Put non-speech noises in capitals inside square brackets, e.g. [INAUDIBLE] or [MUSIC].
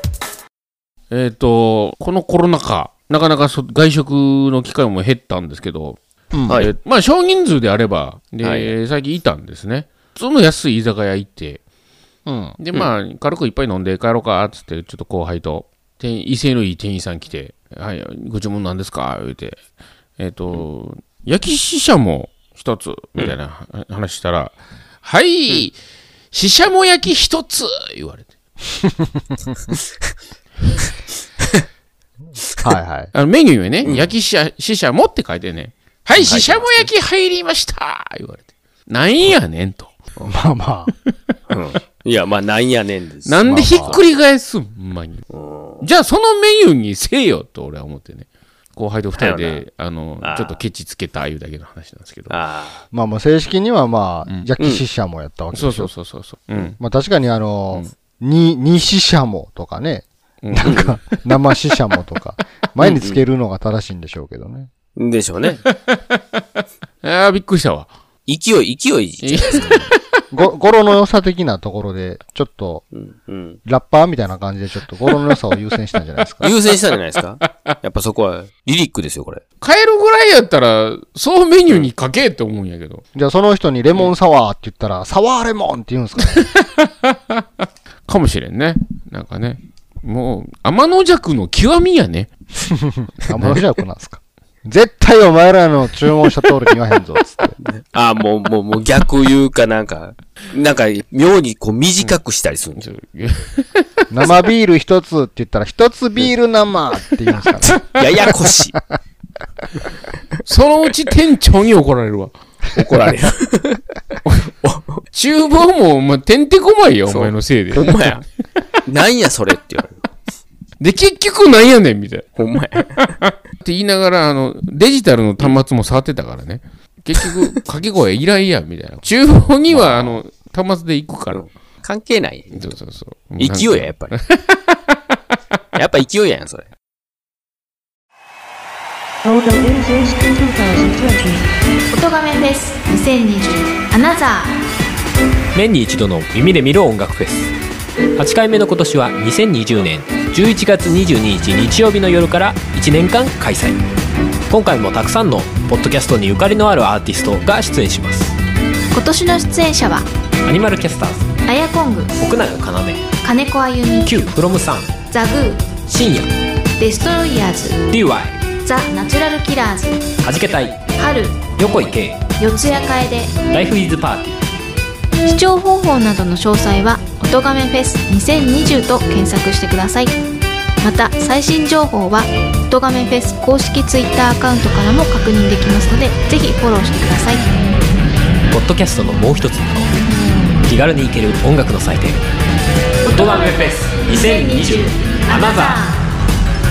えっ、と、このコロナ禍、なかなかそ外食の機会も減ったんですけど、 [LAUGHS] はいえまあ少人数であれば、で、はい最近いたんですね。普通の安い居酒屋行って、うん。で、まあ、軽く一杯飲んで帰ろうか、つって、ちょっと後輩と、店員威勢のいい店員さん来て、はい、ご注文なんですか言うて、えっ、と、焼きししゃも一つ、みたいな話したら、はい、ししゃも焼き一つ言われて。はいはい。あのメニューにね、焼きししゃ、ししゃもって書いてね、はい、ししゃも焼き入りました言われて。なんやねんと。 [LAUGHS] まあまあ。いや、まあ、なんやねんです。なんでひっくり返すん、ほんまに。じゃあ、そのメニューにせえよと俺は思ってね。後輩と二人だよで、あのあ、ーちょっとケチつけたいうだけの話なんですけど。あまあまあ、正式にはまあ、焼き死者もやったわけでしそょ。うそうそうそうそう。うん。まあ確かにあの、に、に死者もとかね。なんか、生死者もとか。 [LAUGHS] 前につけるのが正しいんでしょうけどね。あ。でしょう [LAUGHS] ね。ああ、びっくりしたわ。勢い、勢い。ご、語呂の良さ的なところで、ちょっと、うん。うん。ラッパーみたいな感じでちょっと語呂の良さを優先したんじゃない [LAUGHS] ですか。優先したんじゃないですかやっぱそこは、リリックですよ、これ。帰るぐらいやったら、そうメニューに書けって思うんやけど。じゃあその人にレモンサワーって言ったら、サワーレモンって言うんですかね。かもしれんね。なんかね。もう、天の弱の極みやね。あ、もじゃくなんですか。絶対お前らの注文した通りに言わへんぞ、つって。ああ、もう、もう、もう逆言うかなんか、なんか、妙にこう短くしたりするんですよ。生ビール一つって言ったら、一つビール生って言うんですかね。 [LAUGHS] ややこしい。そのうち店長に怒られるわ。怒られる。厨房も、お前、てんてこまいよ、おそう前のせいで。 [LAUGHS] ほんまや。なんやそれって言われる。で、結局なんやねん、みたいな。ほんまや。って言いながら、あの、デジタルの端末も触ってたからね。結局、掛け声いらんや、みたいな。厨房には、あの、端末で行くから。関係ない。そうそうそう。勢いや、やっぱ [LAUGHS] り。やっぱ勢いやん、それ。 Total Music 2020. 音亀フェス2020アナザ年に一度の耳で見る音楽フェス8回目の今年は2020年11月22日日曜日の夜から1年間開催今回もたくさんのポッドキャストにゆかりのあるアーティストが出演しますー今年の出演者はアニマルキャスターズアヤコング奥永要金子あゆみ Q フロムサンザグ深夜ーデストロイヤー DY はズザ・ナチュラルキラーズじけたい春横井圭四谷楓ライフイズパーティー視聴方法などの詳細は「音亀フェス2020」と検索してくださいまた最新情報は「音亀フェス」公式 Twitter アカウントからも確認できますのでぜひフォローしてくださいポッドキャストのもう一つの顔気軽に行ける音楽の祭典音がめフェス2020アナザ